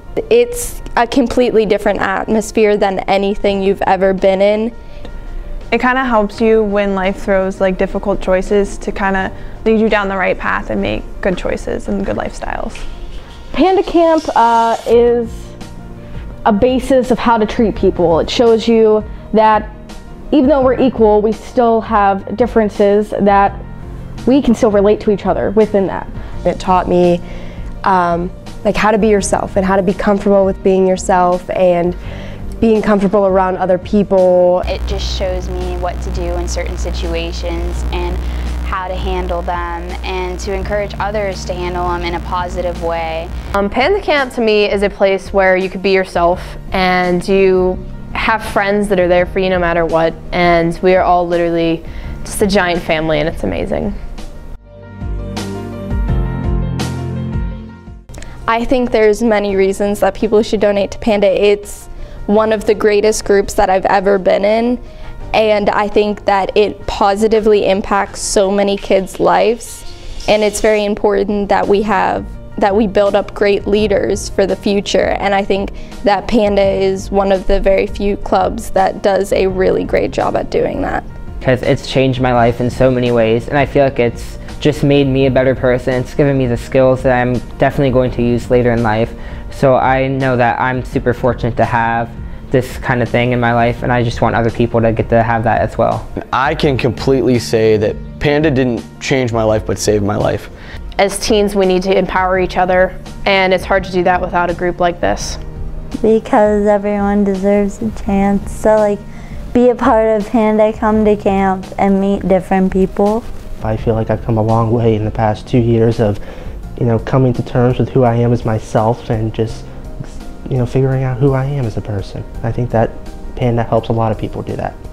It's a completely different atmosphere than anything you've ever been in. It kind of helps you when life throws like difficult choices to kind of lead you down the right path and make good choices and good lifestyles. Panda Camp uh, is a basis of how to treat people. It shows you that even though we're equal, we still have differences that we can still relate to each other within that. It taught me um, like how to be yourself and how to be comfortable with being yourself and being comfortable around other people. It just shows me what to do in certain situations and how to handle them and to encourage others to handle them in a positive way. Um, Panda Camp to me is a place where you could be yourself and you have friends that are there for you no matter what and we are all literally just a giant family and it's amazing. I think there's many reasons that people should donate to Panda. It's one of the greatest groups that I've ever been in and I think that it positively impacts so many kids' lives and it's very important that we have that we build up great leaders for the future and I think that Panda is one of the very few clubs that does a really great job at doing that. Because it's changed my life in so many ways and I feel like it's just made me a better person. It's given me the skills that I'm definitely going to use later in life. So I know that I'm super fortunate to have this kind of thing in my life and I just want other people to get to have that as well. I can completely say that Panda didn't change my life but saved my life. As teens we need to empower each other and it's hard to do that without a group like this. Because everyone deserves a chance to like be a part of Panda Come to Camp and meet different people. I feel like I've come a long way in the past two years of, you know, coming to terms with who I am as myself and just, you know, figuring out who I am as a person. I think that Panda helps a lot of people do that.